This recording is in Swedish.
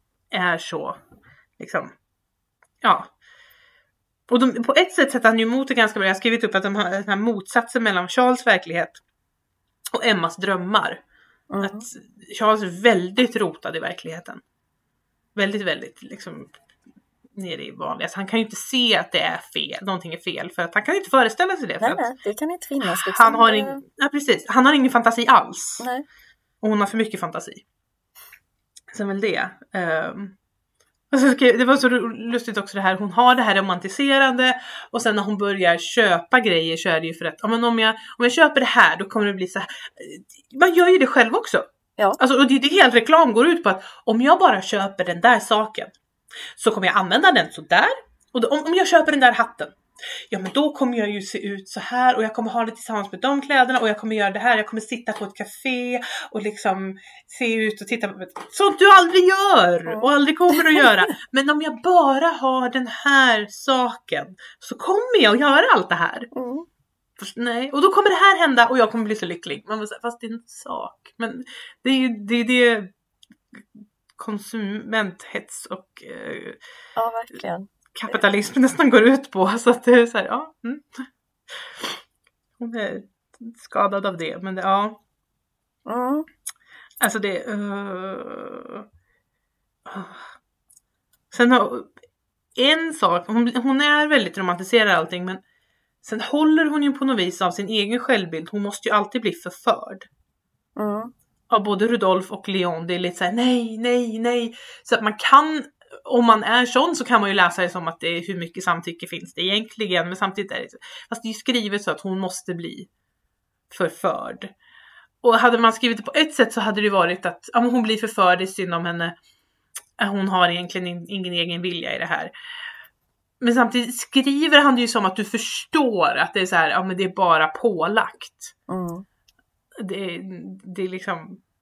Är så, liksom, ja. Och de, på ett sätt sätter han ju emot det ganska bra. Jag har skrivit upp att de har den här motsatsen mellan Charles verklighet och Emmas drömmar. Mm. Att Charles är väldigt rotad i verkligheten. Väldigt, väldigt liksom nere i vanliga. Så han kan ju inte se att det är fel, någonting är fel för att han kan inte föreställa sig det. För Nej, nej, det kan inte finnas. Liksom. han, har in, ja, precis. han har ingen fantasi alls. Nej. Och hon har för mycket fantasi. Sen väl det. Ehm, det var så lustigt också det här, hon har det här romantiserande och sen när hon börjar köpa grejer så är det ju för att ja, men om, jag, om jag köper det här då kommer det bli så här. Man gör ju det själv också. Ja. Alltså, och det det hela reklam går ut på att om jag bara köper den där saken så kommer jag använda den så där. Och då, om, om jag köper den där hatten ja men då kommer jag ju se ut så här och jag kommer ha det tillsammans med de kläderna och jag kommer göra det här. Jag kommer sitta på ett café och liksom se ut och titta på sånt du aldrig gör och aldrig kommer att göra. Men om jag bara har den här saken så kommer jag att göra allt det här. Mm. Fast, nej, och då kommer det här hända och jag kommer bli så lycklig. Man säga, fast det är en sak. Men det är ju det, är det konsumenthets och eh, ja, verkligen kapitalism nästan går ut på. Så att det är så här, ja. Mm. Hon är skadad av det, men det, ja. Mm. Alltså det... Uh, Sen har... En sak, hon, hon är väldigt romantiserad allting men sen håller hon ju på något vis av sin egen självbild. Hon måste ju alltid bli förförd. Mm. Av både Rudolf och Leon. Det är lite såhär nej, nej, nej. Så att man kan om man är sån så kan man ju läsa det som att det är hur mycket samtycke finns det egentligen. Men samtidigt är det fast det är ju skrivet så att hon måste bli förförd. Och hade man skrivit det på ett sätt så hade det varit att ja, hon blir förförd, det är synd om henne. Hon har egentligen ingen egen vilja i det här. Men samtidigt skriver han det ju som att du förstår att det är så här, ja men det är bara pålagt. Mm. Det, det är liksom